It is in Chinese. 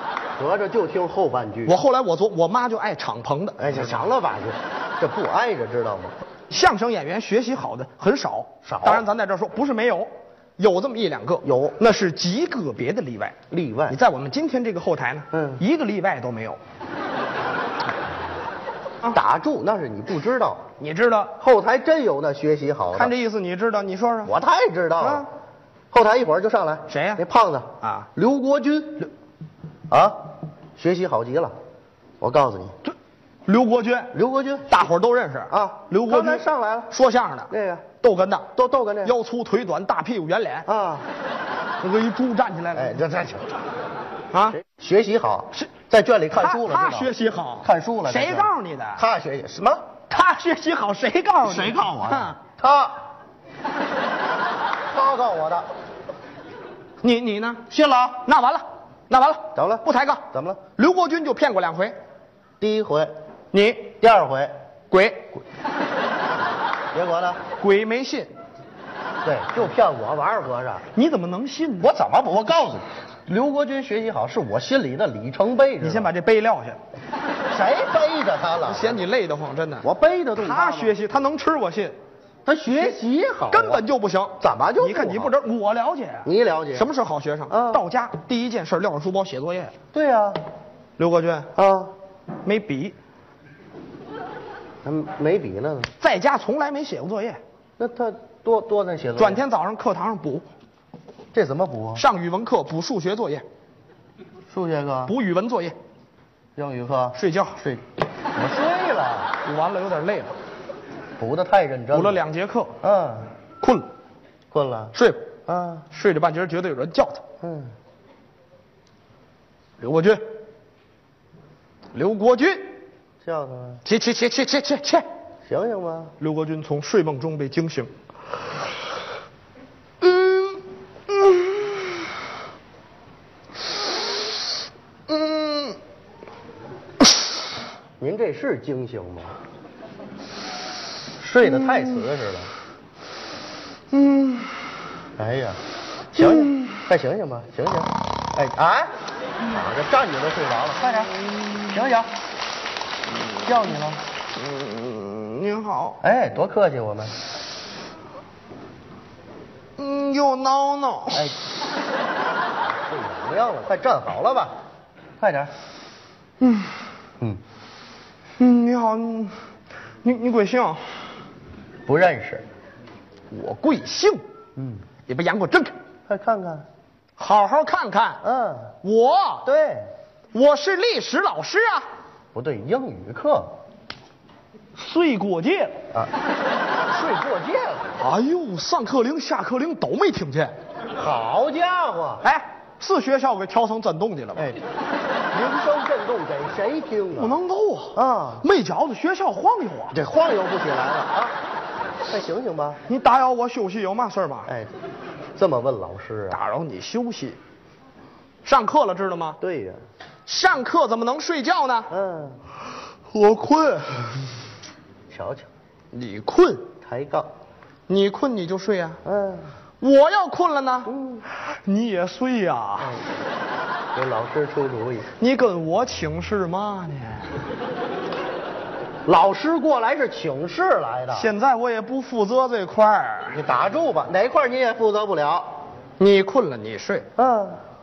合着就听后半句。我后来我做我妈就爱敞篷的，哎，这行了吧？这这不挨着，知道吗？相声演员学习好的很少，少当然，咱在这儿说不是没有，有这么一两个，有哎那是极个别的例外。例外你在我们今天这个后台呢，嗯一个例外都没有。啊打住，那是你不知道。你知道？后台真有那学习好的，看这意思，你知道？你说说。我太知道了。啊后台一会儿就上来，谁呀那胖子啊刘国军，刘啊，学习好极了。我告诉你，这刘国军，刘国军大伙儿都认识啊刘国刚军才上来了说相声的，那个逗哏的，逗逗哏这腰粗腿短，大屁股圆脸，啊，这跟一猪站起来了。哎，这这这啊，学习好是在圈里看书了，他知他道学习好，看书了，谁在圈里告诉你的？他学习什么？他学习好，谁告诉你？谁告诉我啊哼的？他， 他告诉我的。你你呢？信了啊？那完了，那完了，怎么了不抬杠，怎么了？刘国军就骗过两回，第一回，你第二回，鬼结果呢？鬼没信，对，就骗我玩儿和尚。你怎么能信呢？我怎么不？我告诉你，刘国军学习好是我心里的里程碑。你先把这这杯撂下，谁背着他了？嫌你累得慌，真的。我背得动他吗学习，他能吃，我信，他学习好啊，根本就不行。怎么就不好你看你不知道，我了解啊。你了解什么是好学生？啊到家第一件事撂上书包写作业。对啊呀刘国军啊，没笔，他没笔呢，在家从来没写过作业，那他多多那写作业转天早上课堂上补，这怎么补啊？上语文课补数学作业，数学课、补语文作业，英语课、睡觉睡，我睡了，补完了有点累了，补的太认真补了，两节课，嗯，困了，困了，睡吧，啊，睡着半截儿觉得有人叫他，嗯，刘国军，刘国军，叫他们，起起起起起起起！醒醒吧，刘国军从睡梦中被惊醒，嗯嗯嗯，您这是惊醒吗？睡得太瓷实了，嗯，哎呀，醒醒，快醒醒吧，醒醒，哎啊，躺着站着都睡着了，快点，醒醒，叫你了，嗯，您好，哎，多客气我们，嗯，又挠挠，哎，睡什么样了？快站好了吧，快点，嗯嗯，嗯，你好，你你你贵姓？不认识，我贵姓？嗯，你把眼给我睁开，快看看，好好看看。嗯，我对，我是历史老师啊，不对，英语课睡过界了。啊，睡过界了，哎呦，上课铃、下课铃都没听见。好家伙，哎，是学校给调成震动去了吧？哎，铃声震动给谁听啊？不能够啊！啊没觉着学校晃悠啊！这晃悠不起来了啊！快醒醒吧！你打扰我休息有嘛事儿吗？哎，这么问老师啊？打扰你休息。上课了，知道吗？对呀、上课怎么能睡觉呢？嗯，我困，瞧瞧，你困，抬杠，你困你就睡啊。嗯我要困了呢，嗯，哦你也睡呀、哎给老师出主意。你跟我请示嘛呢？老师过来是请示来的，现在我也不负责这块儿。你打住吧，哪块儿你也负责不了。你困了你睡，嗯